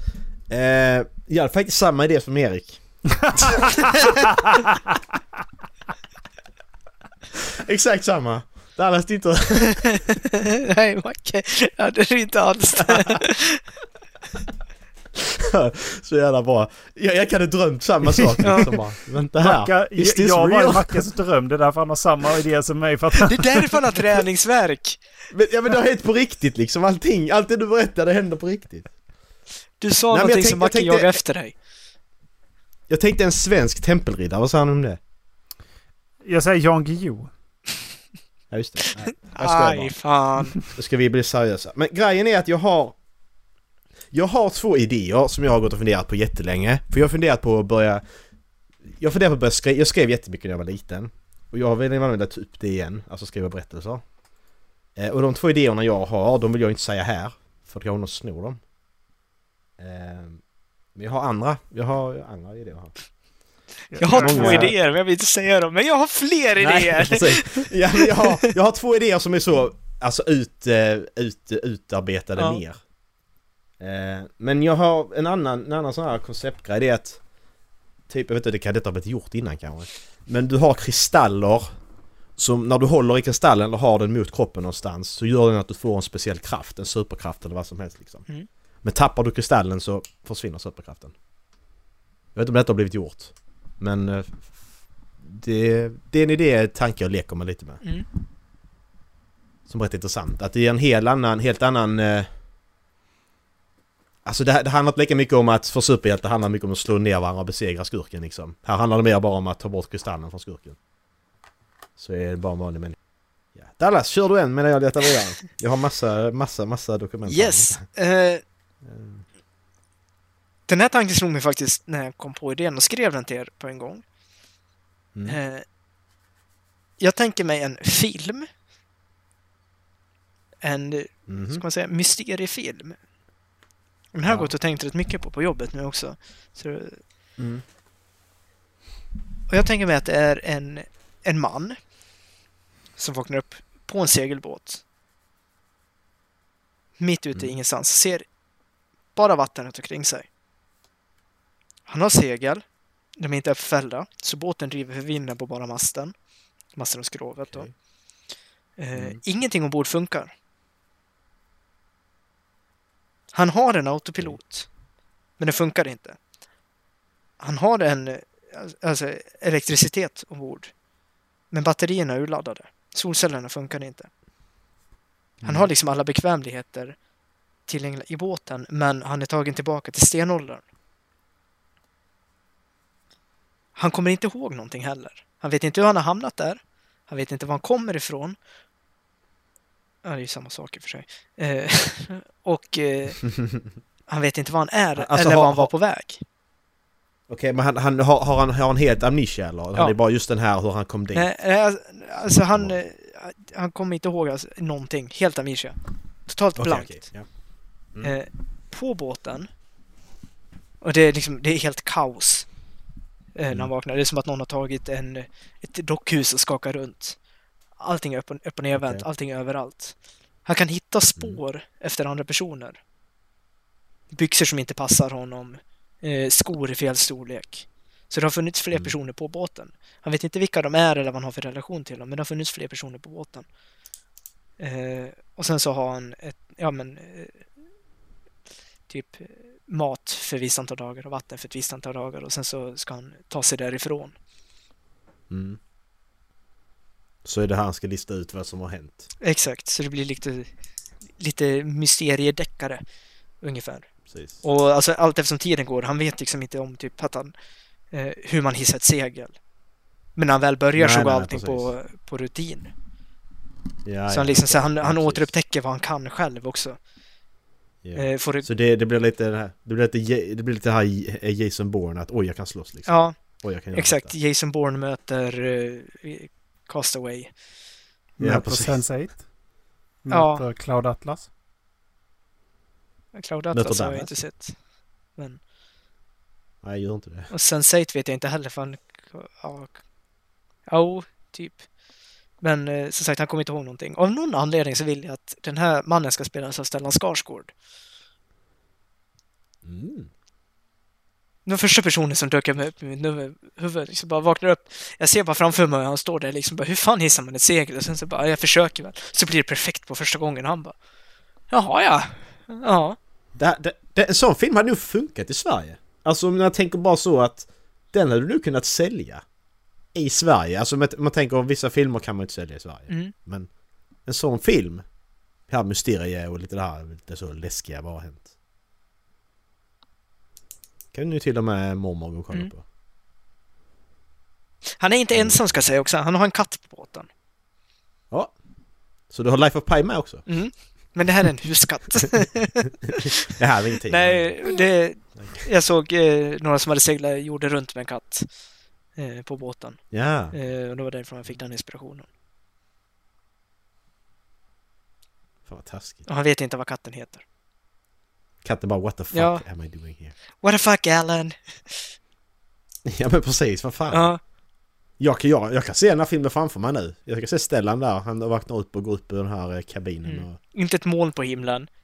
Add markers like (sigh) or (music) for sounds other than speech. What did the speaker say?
Eh, jag hade faktiskt samma idé som (laughs) Erik. Exakt samma. Dallas det inte... Nej, Macke. Ja, det är inte (laughs) alls Så jävla bra. Jag, jag kan ha drömt (laughs) samma sak liksom bara. Vänta här. Macka, Is this jag var real? i (laughs) Mackas dröm. Det är därför han har samma idé som mig. För att (laughs) Det är därför han har träningsverk. Men, ja men det har hänt på riktigt liksom. Allting, allt det du berättar det händer på riktigt. Du sa Nej, men jag någonting tänkte- som jag Macke tänkte- jagade efter dig. Jag tänkte en svensk tempelriddare, vad sa han om det? jag säger Jan Guillou. Ja just det. Nej, jag skojar bara. Aj, fan. Då ska vi bli seriösa. Men grejen är att jag har... Jag har två idéer som jag har gått och funderat på jättelänge. För jag har funderat på att börja... Jag funderar på att börja skriva... Jag skrev jättemycket när jag var liten. Och jag vill gärna använda upp det igen, alltså skriva berättelser. Eh, och de två idéerna jag har, de vill jag inte säga här. För att jag har någon snor dem. Eh, men jag har andra. Jag har andra idéer här. Jag har två Många- idéer, men jag vill inte säga dem. Men jag har fler (laughs) idéer! precis. ja, men jag, har, jag har två idéer som är så alltså, ut, eh, ut, utarbetade Ja. ner. Eh, Men jag har en annan, en annan sån här konceptgrej. Det är att... Typ, jag vet inte, det kan detta ha blivit gjort innan kanske. Men du har kristaller. Som när du håller i kristallen eller har den mot kroppen någonstans så gör den att du får en speciell kraft, en superkraft eller vad som helst liksom. Mm. Men tappar du kristallen så försvinner superkraften. Jag vet inte om detta har blivit gjort. Men eh, det, det är en idé, tanke jag leker med lite med. Mm. Som är rätt intressant. Att det är en helt annan, helt annan... eh, Alltså det, här- det handlar inte lika mycket om att för superhjältar handlar mycket om att slå ner varandra och besegra skurken liksom. Här handlar det mer bara om att ta bort kristallen från skurken. Så är det bara en vanlig människa. Ja. Dallas, kör du en medan jag letar vidare. Jag har massa, massa, massa dokument. här. Yes. Eh, den här tanken slog mig faktiskt när jag kom på idén och skrev den till er på en gång. Mm. Eh, jag tänker mig en film. En, Mhm. ska man säga, mysteriefilm. Den här har jag Ja. gått och tänkt rätt mycket på på jobbet nu också. Så, Mm. och jag tänker mig att det är en, en man som vaknar upp på en segelbåt. Mitt ute i Mm. ingenstans. Ser bara vatten runt omkring sig. Han har segel. de inte är förfällda. Så båten driver för vinden på bara masten. Masten och skrovet då. Okej. Eh, Mm. Ingenting ombord funkar. Han har en autopilot. Men den funkar inte. Han har en eh, alltså, elektricitet ombord. Men batterierna är urladdade. Solcellerna funkar inte. Han har liksom alla bekvämligheter tillgängliga i båten men han är tagen tillbaka till stenåldern. Han kommer inte ihåg någonting heller. Han vet inte hur han har hamnat där. Han vet inte var han kommer ifrån. Ja, det är ju samma sak i och för sig. Eh, (laughs) och eh, han vet inte var han är Alltså, eller har- var han var på väg. Okej, men han, han, har, har, han, har han helt amnesia eller? Ja. Ja. Eh, Han är bara just den här hur han kom dit? Nej, nej, alltså han, eh, han kommer inte ihåg alltså, någonting. Helt amnesia. Totalt Okej, blankt. okej, ja. Mm. eh, på båten. Och det är, liksom, det är helt kaos eh, Mm. när han vaknar. Det är som att någon har tagit en, ett dockhus och skakar runt. Allting är upp och, upp och nervänt, Okej. Mm. allting är överallt. Han kan hitta spår efter andra personer. Byxor som inte passar honom, eh, skor i fel storlek. Så det har funnits fler Mm. personer på båten. Han vet inte vilka de är eller vad han har för relation till dem, men det har funnits fler personer på båten. Eh, och sen så har han ett, ja men, eh, typ eh, mat för ett visst antal dagar och vatten för ett visst antal dagar och sen så ska han ta sig därifrån. Mm. Så är det här han ska lista ut vad som har hänt. Exakt, så det blir lite, lite mysteriedeckare ungefär. Precis. Och alltså allt eftersom tiden går, han vet liksom inte om typ att han, eh, hur man hissar ett segel. Men när han väl börjar så Nej, går nej, allting på, på rutin. Ja, så ja, han, liksom, så okej. han, Ja, han precis. återupptäcker vad han kan själv också. Ja. Eh, får det, Så det, det blir lite det här, det blir lite, Ja- det blir lite här i- eh, Jason Bourne att oj jag kan slåss liksom. ja, Oj jag kan göra exakt. detta. Jason Bourne möter eh, Castaway. Ja, Möter precis. Sense8. Ja. Möter Cloud Atlas. Cloud Möter Atlas har jag Dallas. inte sett. Nej gör inte det. Och Sense8 vet jag inte heller för han... Ja, jo, typ. Men eh, som sagt, han kommer inte ihåg någonting. Av någon anledning så vill jag att den här mannen ska spelas av Stellan Skarsgård. Mm. Den första personen som dök upp i mitt huvud- huvud liksom bara vaknar upp. Jag ser bara framför mig hur han står där liksom bara, hur fan hissar man ett segel? Och sen så bara, jag försöker väl. Så blir det perfekt på första gången och han bara, jaha ja. Ja, Det, det, det, en sån film hade nog funkat i Sverige. Alltså om jag tänker bara så att den hade du nog kunnat sälja i Sverige. Alltså om man- om man tänker om vissa filmer kan man ju inte sälja i Sverige. mm, Men en sån film, det här mysterie och lite det här lite så läskiga vad har hänt? Kan ju till och med mormor gå och kolla Mm. på. Han är inte ensam ska jag säga också, han har en katt på båten. Ja. Så du har Life of Pi med också? Mm. Men det här är en huskatt. Det här är ingenting. Nej, det, jag såg eh, några som hade seglat jorden runt med en katt eh, på båten. Ja. Eh, och det var därifrån jag fick den inspirationen. Fan vad taskigt. Och han vet inte vad katten heter. Katten bara what the fuck Ja. am I doing here? (laughs) What the fuck Alan! Ja men precis, vad fan. Ja, Jag, kan, jag, jag kan se den här filmen framför mig nu. Jag kan se Stellan där, han vaknar upp och går upp ur den här eh, kabinen Mm. och... inte ett moln på himlen.